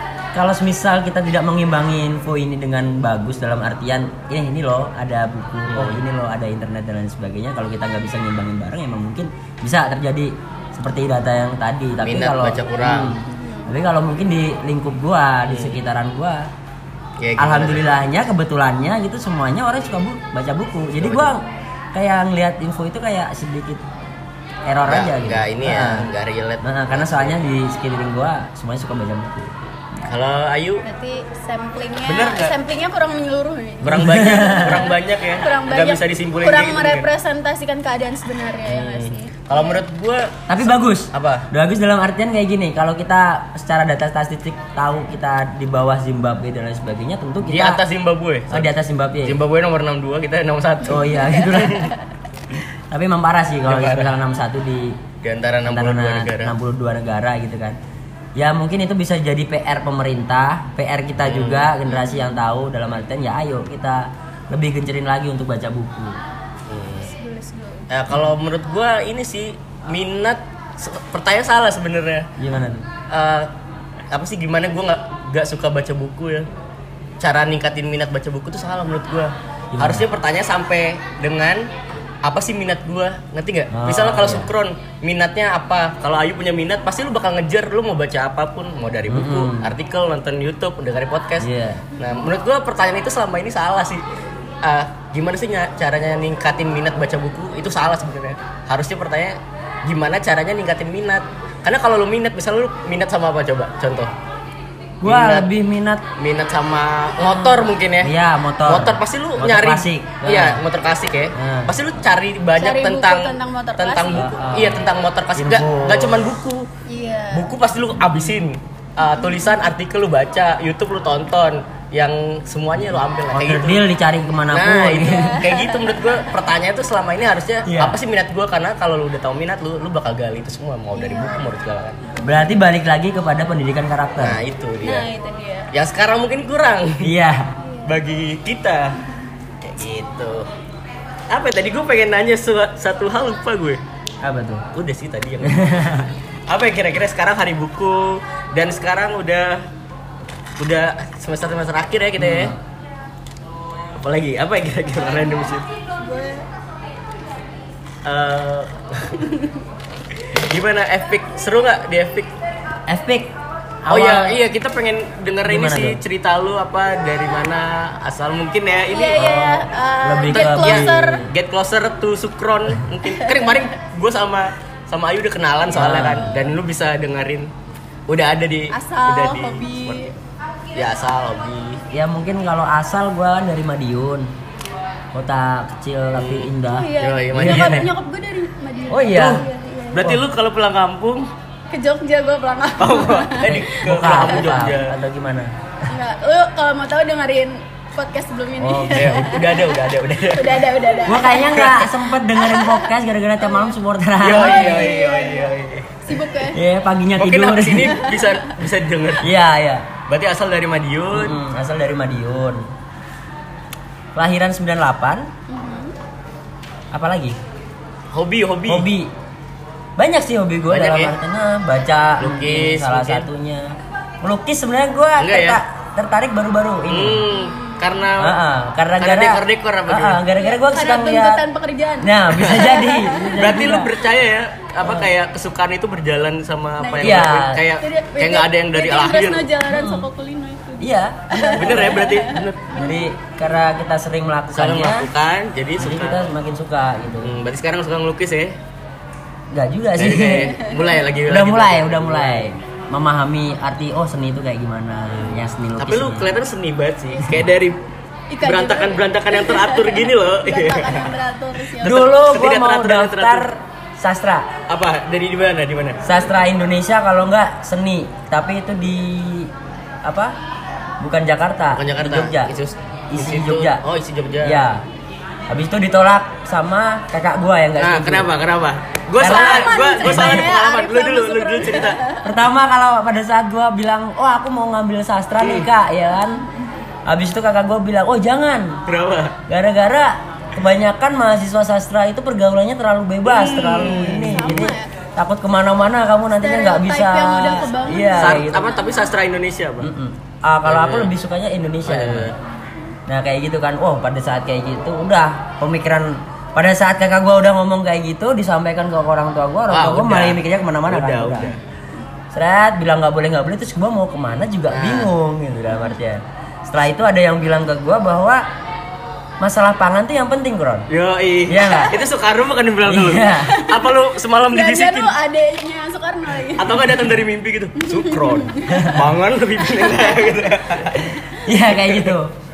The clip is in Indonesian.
kalau semisal kita tidak mengimbangi info ini dengan bagus dalam artian ya ini ini loh ada buku, Hmm. oh ini loh ada internet dan lain sebagainya. Kalau kita nggak bisa ngimbangin bareng emang mungkin bisa terjadi seperti data yang tadi. Tapi Minat kalau baca kurang. Hmm. Hmm. tapi kalau mungkin di lingkup gua, di sekitaran gua, Ya, gimana? alhamdulillahnya kebetulannya gitu semuanya orang suka bu- baca buku jadi gua kayak ngelihat info itu kayak sedikit error Nggak- aja gitu nggak ini ya, Nah, nggak relate. nah, karena soalnya di sekeliling gua semuanya suka baca buku Kalau Ayu Berarti samplingnya Bener nggak? samplingnya kurang menyeluruh nih. kurang banyak, kurang banyak ya. Kurang Nggak banyak. bisa disimpulin kurang kayak gitu, Hmm. kan? merepresentasikan keadaan sebenarnya ya nggak sih? Kalau menurut gua Tapi bagus. apa? Bagus dalam artian kayak gini, kalau kita secara data statistik tahu kita di bawah Zimbabwe dan lain sebagainya, tentu kita Di atas Zimbabwe. oh, di atas Zimbabwe. Zimbabwe nomor 62, kita nomor 1. Oh iya, gitu lah. Tapi memang parah sih kalau Memang misalnya 61 di Di antara 62 antara na- negara. 62 negara gitu kan. Ya mungkin itu bisa jadi PR pemerintah, PR kita Hmm. juga generasi yang tahu dalam artian ya ayo kita lebih gencerin lagi untuk baca buku. Sebelum sebelum. Nah, kalau menurut gua ini sih minat se- pertanyaan salah sebenarnya. Gimana tuh? Eh, apa sih gimana gua nggak nggak suka baca buku ya? Cara ningkatin minat baca buku tuh salah menurut gua. Gimana? Harusnya pertanyaan sampai dengan apa sih minat gua? Ngerti nggak? Ah, Misalnya kalau iya. Sukron minatnya apa? Kalau Ayu punya minat pasti lu bakal ngejar lu mau baca apapun, mau dari buku, Mm-mm. artikel, nonton YouTube, dari podcast. Iya. Nah, menurut gua pertanyaan itu selama ini salah sih. Ah, gimana sih nya- caranya ningkatin minat baca buku? Itu salah sebenarnya. Harusnya pertanyaan gimana caranya ningkatin minat? Karena kalau lu minat, misalnya lu minat sama apa coba? Contoh. Gua Minat. lebih minat Minat sama motor mungkin ya. Iya, motor. Motor pasti lu Motor nyari. klasik. Iya, Nah. motor klasik ya. Nah. Pasti lu cari banyak Cari buku tentang tentang motor klasik. buku. Ah, ah. Iya, tentang motor klasik. Enggak Info. enggak cuman buku Iya. buku pasti lu abisin Uh, tulisan artikel lu baca YouTube lu tonton yang semuanya lu ambil lah, order kayak deal gitu dicari kemana nah pun. itu kayak gitu menurut gue pertanyaan tuh selama ini harusnya Iya. apa sih minat gue karena kalau lu udah tahu minat lu lu bakal gali itu semua mau dari buku mau dari segala kan Berarti balik lagi kepada pendidikan nah karakter. itu Nah, dia itu dia. yang sekarang mungkin kurang Iya. bagi kita kayak gitu apa ya, tadi gue pengen nanya su- satu hal lupa gue Apa tuh? udah sih tadi yang apa ya kira-kira sekarang hari buku dan sekarang udah udah semester semester akhir ya kita ya Hmm. apalagi apa ya kira-kira random sih Eh, gimana epic seru nggak di epic Epic. oh Awal- ya iya kita pengen denger ini Gimana sih tuh? cerita lu apa dari mana asal mungkin ya ini Iya iya iya. Eh, lebih get ke- closer. iya. Get closer to Sukron mungkin. Kan kemarin gue sama sama Ayu udah kenalan soalnya kan dan lu bisa dengerin udah ada di Ah. Asal udah di hobi. Spotify. Ya asal hobi. Ya mungkin kalau asal gua kan dari Madiun. Kota kecil tapi indah. Oh iya. Yo, iya, Madiun Nyokap, ya? nyokap gue dari Madiun. Oh iya. Berarti lu kalau pulang kampung Ke Jogja gue pulang oh, tadi ke Buka, pulang kampung buka, Jogja. atau gimana? Enggak, lu kalau mau tahu dengerin podcast sebelum ini. Oh, Oke, kan- udah ada, udah ada, udah ada. udah ada, udah ada. Gua kayaknya nggak sempet dengerin podcast gara-gara tiap malam supporteran. Yo yo yo yo. Sibuk ya. Iya, paginya Mungkin tidur. habis ini bisa bisa denger. Iya, iya. Berarti asal dari Mm, Madiun. asal dari Madiun. Kelahiran 98. Apalagi? Hobi, Mm-hmm. hobi. Hobi. Banyak sih hobi gue Banyak dalam ya? artinya baca mungkin Lukis, salah mungkin. satunya. Melukis sebenarnya gue Enggak ya? tertarik baru-baru ini. Hmm, karena Heeh, karena karena gara- dekor-dekor apa Heeh, gimana? gara-gara gue suka Karena ngeliat tuntutan pekerjaan. Nah, bisa jadi. bisa Berarti jadi. lu percaya ya apa kayak kesukaan itu berjalan sama apa yang Iya. lu lakuin? kayak Jadi, kayak nggak ada yang dari Jadi lahir. Tresno Jalaran Sokokulino itu. Iya. Bener ya berarti bener. Jadi karena kita sering Saling melakukannya, melakukan jadi jadi suka. kita semakin suka gitu. Hmm, berarti sekarang suka ngelukis ya? Hmm. Enggak juga sih. Jadi kayak mulai ya, lagi udah lagi. mulai, udah mulai memahami arti oh seni itu kayak gimana ya seni lukis. Tapi lu ini. kelihatan seni banget sih. Kayak dari Ika berantakan-berantakan yang teratur gini loh. Berantakan yang beratur siapa? dulu gua Ketidak mau teratur, daftar teratur. sastra. apa? Dari di mana? Di mana? Sastra Indonesia kalau enggak seni, tapi itu di apa? Bukan Jakarta, Bukan Jakarta. di Jogja. Isus- isi Institut- Jogja. Oh, isi Jogja. Iya. Habis itu ditolak sama kakak gua yang enggak Nah, setuju. kenapa? Kenapa? Gua Karena- soalnya gua gua Pengalaman, soalnya ada ceritanya pengalaman Arif dulu sama dulu lu Sukron. dulu cerita. Pertama kalau pada saat gua bilang, "Oh, aku mau ngambil sastra nih, Kak," ya kan. Habis itu kakak gua bilang, "Oh, jangan." Kenapa? Gara-gara kebanyakan mahasiswa sastra itu pergaulannya terlalu bebas, Hmm. terlalu ini. Jadi takut kemana-mana kamu nantinya nggak ya. Stereotype bisa. yang udah kebangun. Iya. Sa- gitu. apa tapi sastra Indonesia, Bang? Mm-mm. Ah, kalau aku Iya. lebih sukanya Indonesia. Iya, iya. Nah kayak gitu kan, oh pada saat kayak gitu udah pemikiran pada saat kakak gua udah ngomong kayak gitu disampaikan ke orang tua gua, orang Wah, tua gua Ah, udah. malah mikirnya kemana-mana Udah, kan. udah. Seret bilang nggak boleh nggak boleh terus gua mau kemana juga Nah. bingung gitu dalam artian. Setelah itu ada yang bilang ke gua bahwa masalah pangan tuh yang penting Kron. Yo, Iya nggak? Itu Soekarno bukan yang bilang dulu. Iya. kan Apa lu semalam dibisikin? Jangan-jangan lu adeknya suka Soekarno ya. lagi. atau nggak datang dari mimpi gitu sukron pangan lebih pindah gitu Iya kayak gitu.